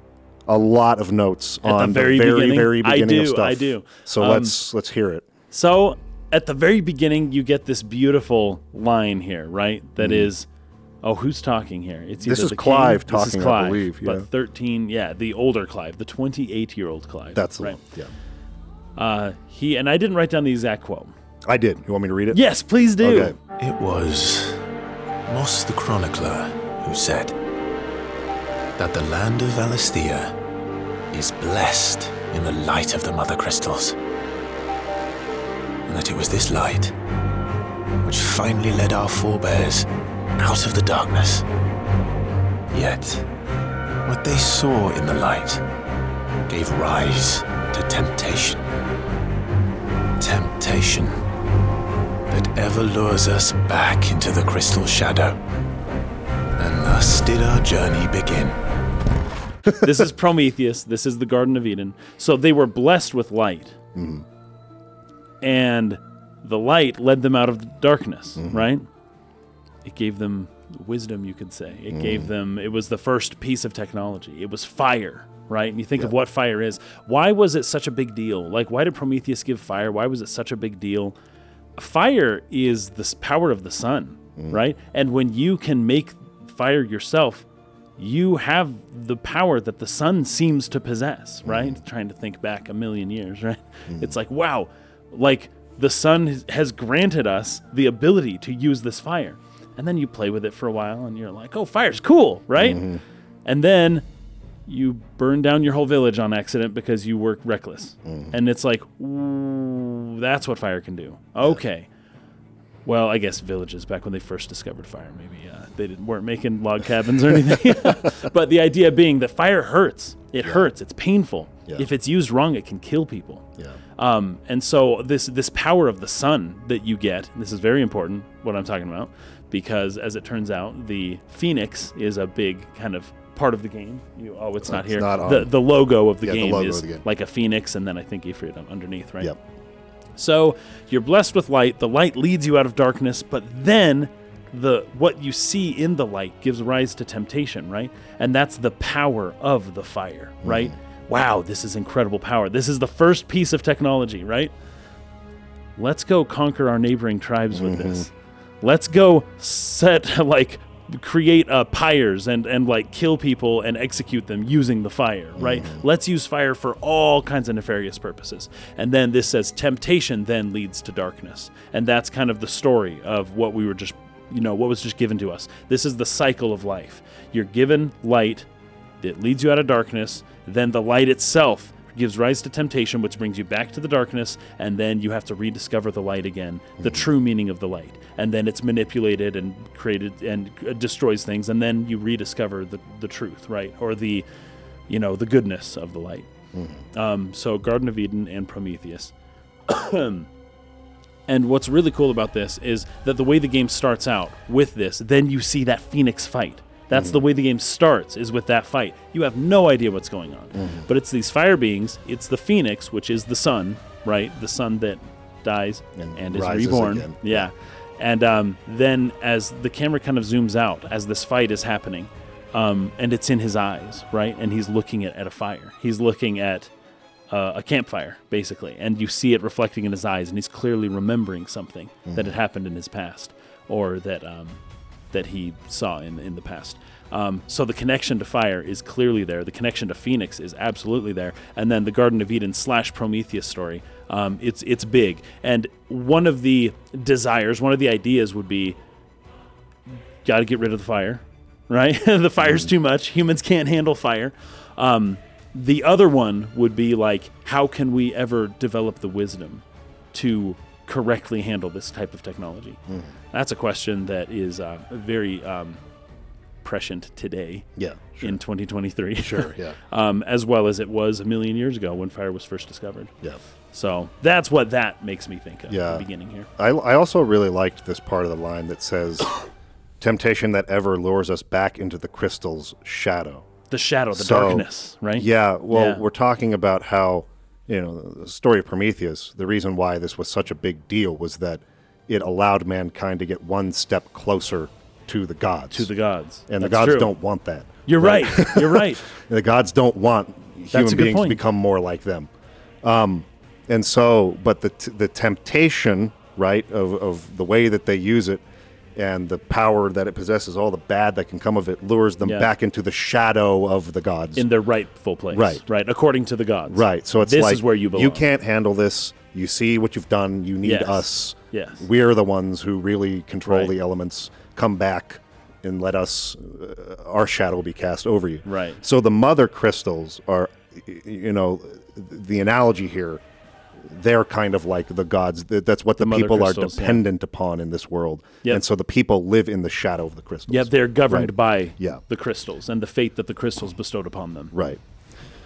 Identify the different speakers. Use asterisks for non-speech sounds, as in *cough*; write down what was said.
Speaker 1: a lot of notes
Speaker 2: the
Speaker 1: on
Speaker 2: very
Speaker 1: the very,
Speaker 2: beginning?
Speaker 1: very
Speaker 2: I
Speaker 1: beginning of
Speaker 2: do,
Speaker 1: stuff.
Speaker 2: I do.
Speaker 1: So
Speaker 2: Um,
Speaker 1: let's let's hear it.
Speaker 2: So at the very beginning, you get this beautiful line here, right? That is, oh, who's talking here? It's
Speaker 1: Mm-hmm. This
Speaker 2: either
Speaker 1: is
Speaker 2: the king-
Speaker 1: Clive
Speaker 2: This
Speaker 1: talking,
Speaker 2: is
Speaker 1: I
Speaker 2: Clive,
Speaker 1: believe, yeah.
Speaker 2: But thirteen, yeah, the older Clive, the twenty-eight-year-old Clive.
Speaker 1: That's the
Speaker 2: right.
Speaker 1: one. Yeah.
Speaker 2: Uh, he and I didn't write down the exact quote.
Speaker 1: I did. You want me to read it?
Speaker 2: Yes, please do.
Speaker 1: Okay.
Speaker 3: It was Moss the Chronicler who said that the land of Alistia is blessed in the light of the Mother Crystals. And that it was this light which finally led our forebears out of the darkness. Yet, what they saw in the light gave rise to temptation. Temptation that ever lures us back into the crystal shadow. And thus did our journey begin.
Speaker 2: this is Prometheus. This is the Garden of Eden. So they were blessed with light, and the light led them out of the darkness, right? It gave them wisdom, you could say. It gave them, it was the first piece of technology. It was fire, right? And you think of what fire is. Why was it such a big deal? Like, why did Prometheus give fire? Why was it such a big deal? Fire is the s- power of the sun, right? And when you can make fire yourself, you have the power that the sun seems to possess, right? Trying to think back a million years, *laughs* right? It's like, wow, like the sun has- has granted us the ability to use this fire. And then you play with it for a while and you're like, oh, fire's cool, right? And then you burn down your whole village on accident because you work reckless. And it's like, ooh, that's what fire can do. Okay. Well, I guess villages back when they first discovered fire, maybe uh, they didn't, weren't making log cabins or anything. *laughs* but the idea being that fire hurts. It hurts. It's painful.
Speaker 1: Yeah.
Speaker 2: If it's used wrong, it can kill people.
Speaker 1: Yeah.
Speaker 2: Um, and so this this power of the sun that you get, this is very important. What I'm talking about, because as it turns out, the phoenix is a big kind of part of the game. You, oh, it's not
Speaker 1: It's
Speaker 2: here.
Speaker 1: not on.
Speaker 2: The the logo of the
Speaker 1: Yeah, the
Speaker 2: game
Speaker 1: logo
Speaker 2: is
Speaker 1: of the game.
Speaker 2: like a phoenix, and then I think Ifrit underneath, right?
Speaker 1: Yep.
Speaker 2: So you're blessed with light. The light leads you out of darkness, but then the what you see in the light gives rise to temptation, right? And that's the power of the fire, right? Wow, this is incredible power. This is the first piece of technology, right? Let's go conquer our neighboring tribes with this. Let's go set *laughs* like create uh, pyres and and like kill people and execute them using the fire, right? Let's use fire for all kinds of nefarious purposes. And then this says temptation then leads to darkness, and that's kind of the story of what we were just you know what was just given to us. This is the cycle of life. You're given light, it leads you out of darkness. Then the light itself gives rise to temptation, which brings you back to the darkness. And then you have to rediscover the light again, the true meaning of the light. And then it's manipulated and created and uh, destroys things. And then you rediscover the, the truth, right? Or the, you know, the goodness of the light. Um, so Garden of Eden and Prometheus. *coughs* And what's really cool about this is that the way the game starts out with this, then you see that Phoenix fight. That's
Speaker 1: Mm-hmm.
Speaker 2: the way the game starts, is with that fight. You have no idea what's going on.
Speaker 1: Mm-hmm.
Speaker 2: But it's these fire beings, it's the Phoenix, which is the sun, right? The sun that dies and,
Speaker 1: And
Speaker 2: is
Speaker 1: rises
Speaker 2: reborn.
Speaker 1: again.
Speaker 2: Yeah. And um, then as the camera kind of zooms out, as this fight is happening, um, and it's in his eyes, right? And he's looking at, at a fire. He's looking at uh, a campfire, basically, and you see it reflecting in his eyes, and he's clearly remembering something that had happened in his past, or that um, that he saw in in the past. Um, so the connection to fire is clearly there. The connection to Phoenix is absolutely there, and then the Garden of Eden slash Prometheus story. Um, it's it's big, and one of the desires, one of the ideas would be got to get rid of the fire, right? *laughs* the fire's too much. Humans can't handle fire. Um, the other one would be like, how can we ever develop the wisdom to correctly handle this type of technology?
Speaker 1: Mm-hmm.
Speaker 2: That's a question that is uh, very um, prescient today
Speaker 1: Yeah. Sure.
Speaker 2: in 2023. *laughs*
Speaker 1: Sure, yeah.
Speaker 2: um, as well as it was a million years ago when fire was first discovered.
Speaker 1: Yeah.
Speaker 2: So that's what that makes me think of at
Speaker 1: Yeah.
Speaker 2: the beginning here.
Speaker 1: I, I also really liked this part of the line that says, *coughs* "Temptation that ever lures us back into the crystal's shadow."
Speaker 2: The shadow, the
Speaker 1: So,
Speaker 2: darkness, right?
Speaker 1: Yeah, well,
Speaker 2: Yeah.
Speaker 1: we're talking about how, you know, the story of Prometheus, the reason why this was such a big deal was that it allowed mankind to get one step closer to the gods.
Speaker 2: To the gods.
Speaker 1: and the
Speaker 2: That's
Speaker 1: gods
Speaker 2: true.
Speaker 1: don't want that.
Speaker 2: You're right. You're
Speaker 1: *laughs*
Speaker 2: right.
Speaker 1: The gods don't want
Speaker 2: a
Speaker 1: human
Speaker 2: good
Speaker 1: beings
Speaker 2: point.
Speaker 1: to become more like them. Um, and so, but the, t- the temptation, right, of, of the way that they use it and the power that it possesses, all the bad that can come of it, lures them
Speaker 2: Yeah.
Speaker 1: back into the shadow of the gods.
Speaker 2: in their rightful place.
Speaker 1: Right.
Speaker 2: Right. According to the gods.
Speaker 1: Right. So it's
Speaker 2: this
Speaker 1: like
Speaker 2: is where you belong.
Speaker 1: can't handle this. You see what you've done. You need
Speaker 2: Yes.
Speaker 1: us.
Speaker 2: Yes.
Speaker 1: We're the ones who really control
Speaker 2: Right.
Speaker 1: the elements. Come back and let us uh, our shadow be cast over you.
Speaker 2: Right.
Speaker 1: So the mother crystals are y- y- you know the analogy here they're kind of like the gods. Th- That's what the,
Speaker 2: mother
Speaker 1: people are
Speaker 2: crystals, yeah.
Speaker 1: dependent upon in this world.
Speaker 2: Yep.
Speaker 1: And so the people live in the shadow of the crystals.
Speaker 2: Yeah, they're governed
Speaker 1: Right.
Speaker 2: by
Speaker 1: Yeah.
Speaker 2: the crystals and the fate that the crystals bestowed upon them.
Speaker 1: Right.